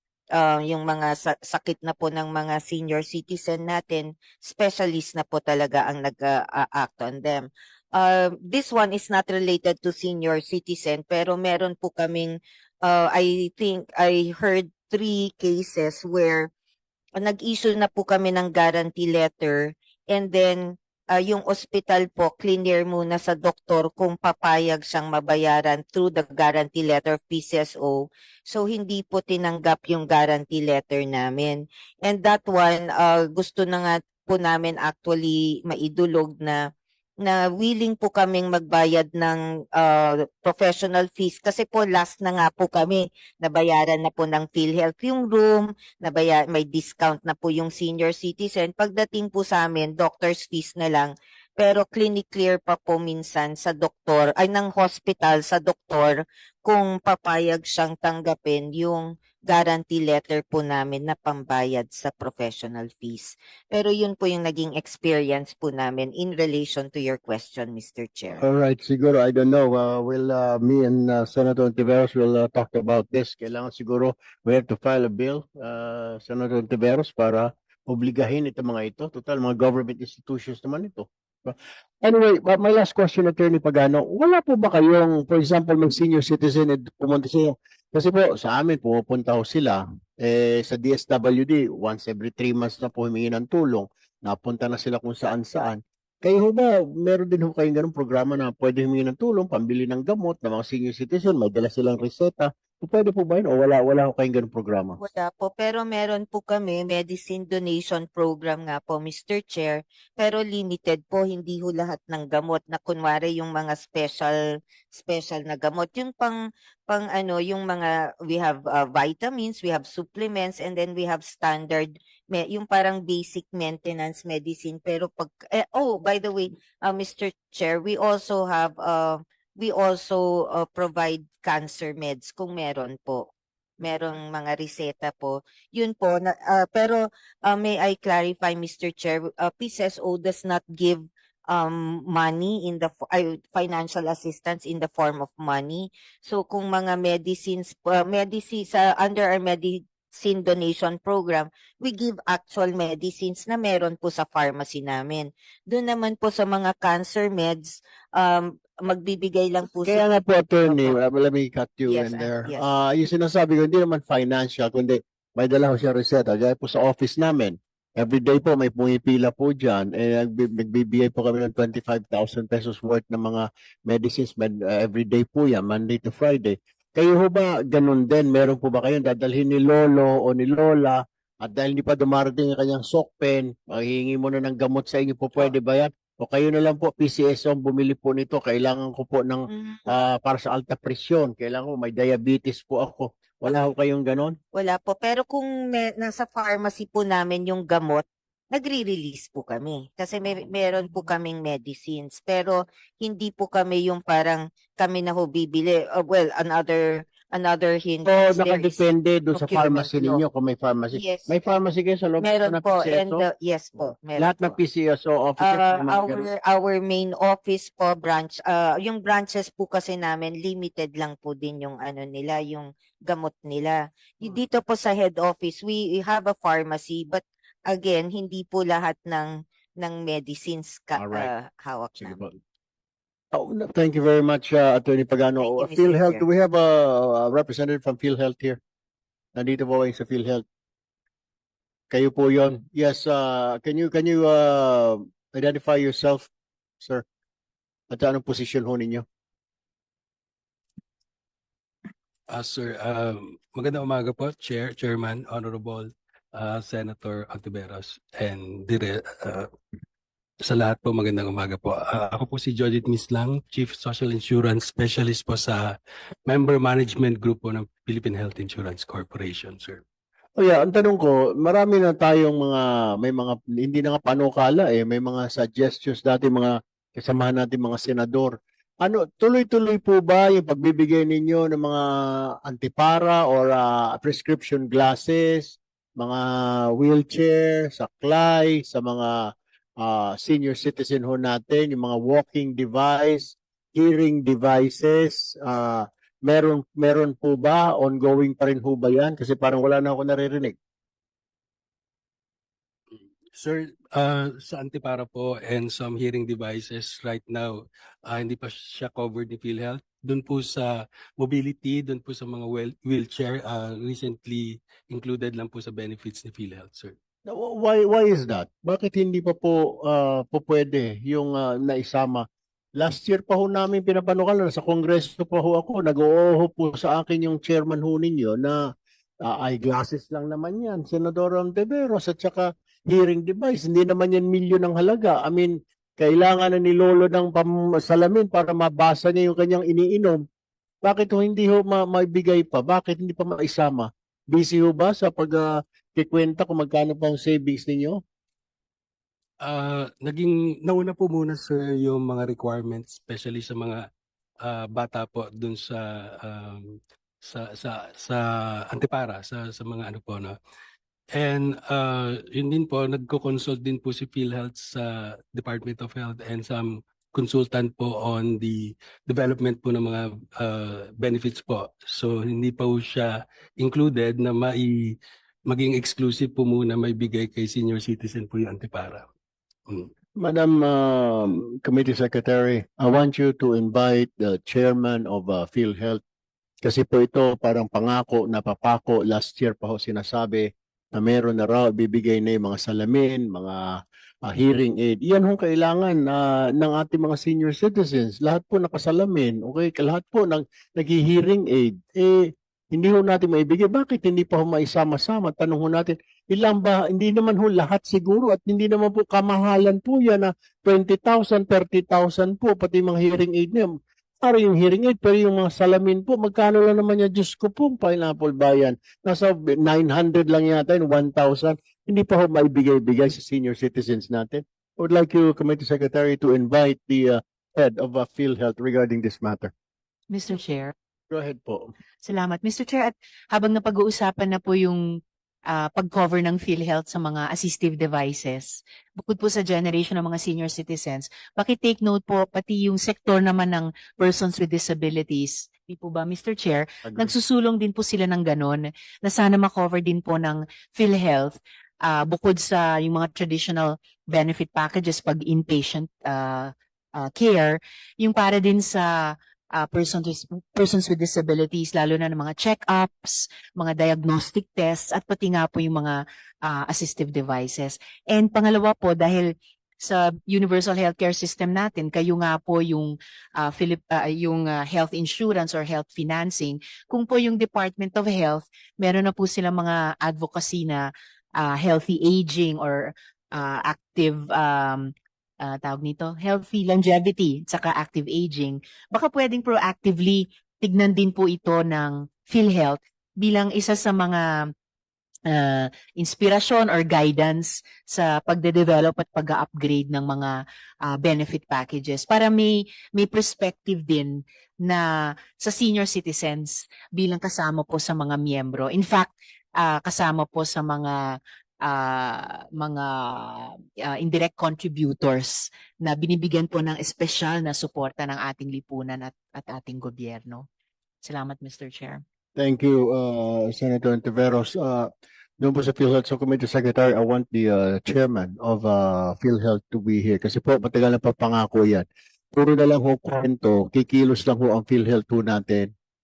uh, yung mga sa- sakit na po ng mga senior citizen natin, specialist na po talaga ang nag-act on them. Uh, this one is not related to senior citizen pero meron po kaming uh, I think I heard three cases where nag-issue na po kami ng guarantee letter and then uh, yung ospital po clear muna sa doktor kung papayag siyang mabayaran through the guarantee letter of PCSO. So hindi po tinanggap yung guarantee letter namin. And that one, uh, gusto na nga po namin actually maidulog na na willing po kaming magbayad ng uh, professional fees kasi po last na nga po kami nabayaran na po ng PhilHealth yung room, nabaya may discount na po yung senior citizen. Pagdating po sa amin, doctor's fees na lang. Pero clinic clear pa po minsan sa doktor, ay ng hospital sa doktor kung papayag siyang tanggapin yung guarantee letter po namin na pambayad sa professional fees. Pero yun po yung naging experience po namin in relation to your question, Mr. Chair. All right, siguro, I don't know, uh, will, uh, me and uh, Senator Ontiveros will uh, talk about this. Kailangan siguro, we have to file a bill, uh, Senator Ontiveros, para obligahin ito mga ito. Total, mga government institutions naman ito. Diba? Anyway, my last question, Attorney Pagano, wala po ba kayong, for example, may senior citizen, eh, pumunta siya, kasi po, sa amin, pumupunta ho sila, eh, sa DSWD, once every three months na po humingi ng tulong, napunta na sila kung saan-saan. Kayo ho ba, meron din ho kayong ganung programa na pwede humingi ng tulong, pambili ng gamot ng mga senior citizen, may dala silang reseta. Pwede po ba yun o wala, wala kayong ganung programa? Wala po, pero meron po kami medicine donation program nga po, Mr. Chair, pero limited po, hindi ho lahat ng gamot na kunwari yung mga special special na gamot. Yung pang pang ano, yung mga we have uh, vitamins, we have supplements and then we have standard me, yung parang basic maintenance medicine pero pag eh, oh, by the way, uh, Mr. Chair, we also have uh, we also uh, provide cancer meds kung meron po. Merong mga reseta po. Yun po. Na, uh, pero uh, may I clarify, Mr. Chair, uh, PCSO does not give um, money in the ay, financial assistance in the form of money. So kung mga medicines, uh, medicine sa under our medicine donation program, we give actual medicines na meron po sa pharmacy namin. Doon naman po sa mga cancer meds, um, magbibigay lang po Kaya sila. nga po, attorney, uh, let me cut you Yes, in there. yes. Ah, yung sinasabi ko, hindi naman financial, kundi may dala ko siya reseta. Gaya po sa office namin, everyday po may pumipila po dyan. Eh, nagbi- nagbibigay po kami ng 25,000 pesos worth ng mga medicines med, uh, everyday po yan, Monday to Friday. Kayo ho ba, ganun din? Meron po ba kayong dadalhin ni Lolo o ni Lola at dahil hindi pa dumarating ang kanyang sokpen, maghihingi mo na ng gamot sa inyo po, pwede ba yan? O kayo na lang po, PCSO, ang bumili po nito, kailangan ko po ng ah, para sa alta presyon. Kailangan ko, may diabetes po ako. Wala ho kayong ganon? Wala po. Pero kung may, nasa pharmacy po namin yung gamot, nagre-release po kami. Kasi may, meron po kaming medicines. Pero hindi po kami yung parang kami na ho bibili. Uh, well, another another hint. So, nakadepende doon sa pharmacy ninyo kung may pharmacy. Yes. May pharmacy kayo sa loob Meron ng po. PCSO? And uh, yes po. Meron Lahat ng po. PCSO officers? Uh, our our main office po branch uh yung branches po kasi namin limited lang po din yung ano nila yung gamot nila. Hmm. Dito po sa head office we have a pharmacy but again hindi po lahat ng ng medicines ka, Alright. uh, hawak Sige namin. po. Oh, no, thank you very much, uh, Attorney Pagano. Thank you, Uh, Mr. PhilHealth, Chair. do we have a, a representative from PhilHealth here? Nandito po kayo sa PhilHealth. Kayo po yon. Yes, uh, can you, can you, uh, identify yourself, sir? At anong position ho ninyo? Ah, sir, um, magandang umaga po, Chair, Chairman, Honorable ah, Senator Antiveros, and dire, ah, sa lahat po magandang umaga po. Ah, ako po si Judith Mislang, Chief Social Insurance Specialist po sa Member Management Group po ng Philippine Health Insurance Corporation, sir. Oh yeah, ang tanong ko, marami na tayong mga, may mga, hindi na nga panukala eh, may mga suggestions dati mga kasamahan natin mga senador. Ano, tuloy-tuloy po ba yung pagbibigay ninyo ng mga antipara or ah, prescription glasses, mga wheelchair, saklay, sa mga ah, senior citizen ho natin, yung mga walking device, hearing devices, ah, meron meron po ba? Ongoing pa rin ho ba yan? Kasi parang wala na ako naririnig. Sir, ah, sa Antipara po and some hearing devices right now, ah, hindi pa siya covered ni PhilHealth. Doon po sa mobility, doon po sa mga wheel- wheelchair, ah, recently included lang po sa benefits ni PhilHealth, sir. Now, why why is that? Bakit hindi pa po ah, po pwede yung ah, naisama? Last year pa ho namin pinapanukalan sa kongreso pa ho ako nag-ooho po sa akin yung chairman ho ninyo na ah, eyeglasses lang naman yan Senador Ontiveros at saka hearing device. Hindi naman yan milyon ang halaga. I mean kailangan na ni Lolo ng salamin para mabasa niya yung kanyang iniinom. Bakit ho hindi ho ma- maibigay pa? Bakit hindi pa maisama? Busy ho ba sa pag ah, kikwenta kung magkano pa ang savings ninyo? Ah, naging nauna po muna sir yung mga requirements especially sa mga ah, bata po dun sa um, sa sa sa Antipara sa sa mga ano po no. And uh, yun din po nagko-consult din po si PhilHealth sa Department of Health and some consultant po on the development po ng mga uh, benefits po. So hindi pa po siya included na mai maging exclusive po muna may bigay kay senior citizen po yung Antipara. Mm. Madam um, Committee Secretary, I want you to invite the chairman of uh, PhilHealth kasi po ito parang pangako, napapako, last year pa ho sinasabi na meron na raw bibigay na yung mga salamin, mga uh, hearing aid. Yan ho kailangan na ng ating mga senior citizens. Lahat po nakasalamin, okay? Lahat po nag, nag-hearing aid. Eh, hindi ho natin maibigay. Bakit hindi pa ho maisama-sama? Tanong ho natin, ilang ba? Hindi naman ho lahat siguro at hindi naman po kamahalan po yan na 20,000, 30,000 po, pati mga hearing aid niya. Para yung hearing aid, pero yung mga salamin po, magkano lang naman yan? Diyos ko po, pineapple bayan. Nasa 900 lang yata yun, 1,000. Hindi pa ho maibigay-bigay sa senior citizens natin. I would like you, Committee Secretary, to invite the uh, head of uh, PhilHealth regarding this matter. Mr. Chair. Go ahead po. Salamat. Mr. Chair, at habang napag-uusapan na po yung ah, pag-cover ng PhilHealth sa mga assistive devices, bukod po sa generation ng mga senior citizens, take note po pati yung sektor naman ng persons with disabilities. Di po ba, Mr. Chair? Agree. Nagsusulong din po sila ng ganun na sana makover din po ng PhilHealth ah, bukod sa yung mga traditional benefit packages pag inpatient ah, ah, care, yung para din sa ah, persons persons with disabilities, lalo na ng mga check-ups, mga diagnostic tests, at pati nga po yung mga ah, assistive devices. And pangalawa po, dahil sa universal healthcare system natin, kayo nga po yung ah, Philip ah, yung ah, health insurance or health financing. Kung po yung Department of Health, meron na po silang mga advocacy na ah, healthy aging or ah, active um ah, tawag nito, healthy longevity, saka active aging. Baka pwedeng proactively tignan din po ito ng PhilHealth bilang isa sa mga ah, inspirasyon or guidance sa pagde-develop at pag-upgrade ng mga ah, benefit packages para may may perspective din na sa senior citizens bilang kasama po sa mga miyembro. In fact, ah, kasama po sa mga ah, mga ah, indirect contributors na binibigyan po ng espesyal na suporta ng ating lipunan at, at ating gobyerno. Salamat, Mr. Chair. Thank you, uh, Senator Antiveros. Uh, doon po sa PhilHealth Subcommittee Secretary, I want the uh, chairman of uh, PhilHealth to be here. Kasi po, matagal na pa pangako yan. Puro na lang ho kwento, kikilos lang ho ang PhilHealth po natin.